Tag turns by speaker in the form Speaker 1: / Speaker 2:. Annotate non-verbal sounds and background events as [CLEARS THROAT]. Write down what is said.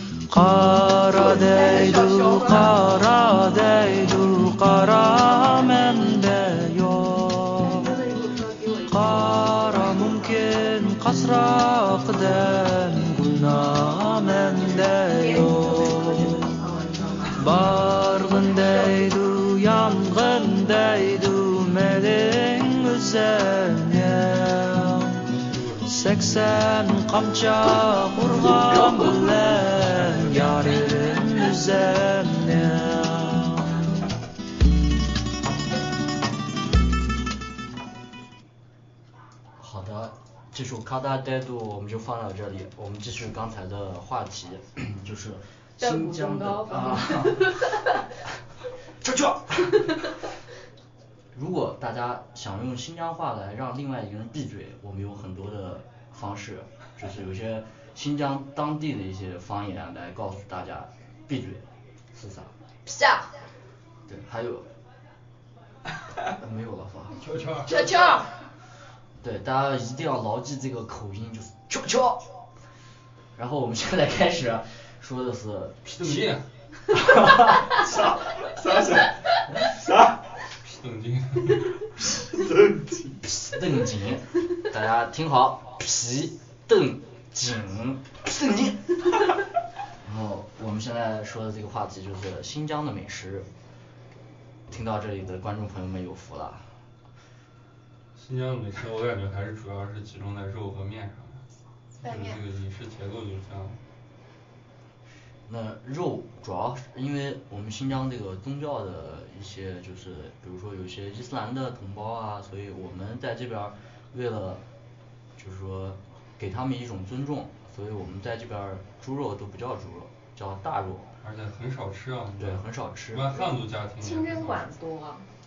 Speaker 1: Qara deydul qara deydul qara mende yok
Speaker 2: 真的，如果说给我一个
Speaker 1: Qara mümkün qasraqdan guna mende
Speaker 2: 别人就会说这个很好，你知道
Speaker 1: yok
Speaker 2: 吗？
Speaker 1: Bargın deydu, yangın deydu, melin üzerine Seksen kamça kurgan bile yarın üzerine
Speaker 3: 好的，这首《咔哒呆度》我们就放到这里，我们继续刚才的话题， [CLEARS THROAT] 就是
Speaker 2: 战
Speaker 3: 新
Speaker 2: 鼓中
Speaker 3: 疆的
Speaker 2: 高吧
Speaker 3: 啊，出去。 [LAUGHS] 如果大家想用新疆话来让另外一个人闭嘴，我们有很多的方式，就是有些新疆当地的一些方言来告诉大家闭嘴是啥。
Speaker 2: 下，
Speaker 3: 对，还有没有了吧？
Speaker 4: 悄悄
Speaker 2: 悄悄，
Speaker 3: 对，大家一定要牢记这个口音，就是悄悄。然后我们现在开始说
Speaker 5: [LAUGHS]
Speaker 3: 的是
Speaker 4: 皮动静，
Speaker 5: 啥啥啥啥？
Speaker 4: 皮动静，
Speaker 5: 真气！
Speaker 3: 皮邓锦，大家听好，皮邓锦，皮邓锦。 [LAUGHS] 然后我们现在说的这个话题就是新疆的美食。听到这里的观众朋友们有福了，
Speaker 4: 新疆的美食我感觉还是主要是集中在肉和面上面，就是这个饮食结构就是这样的。
Speaker 3: 那肉主要是因为我们新疆这个宗教的一些，就是比如说有一些伊斯兰的同胞啊，所以我们在这边儿为了就是说给他们一种尊重，所以我们在这边儿猪肉都不叫猪肉，叫大肉。
Speaker 4: 而且很少吃啊，
Speaker 3: 对很少吃
Speaker 4: 一般汉族家庭也
Speaker 2: 清
Speaker 4: 很少
Speaker 2: 真
Speaker 4: 吃
Speaker 2: 馆子多。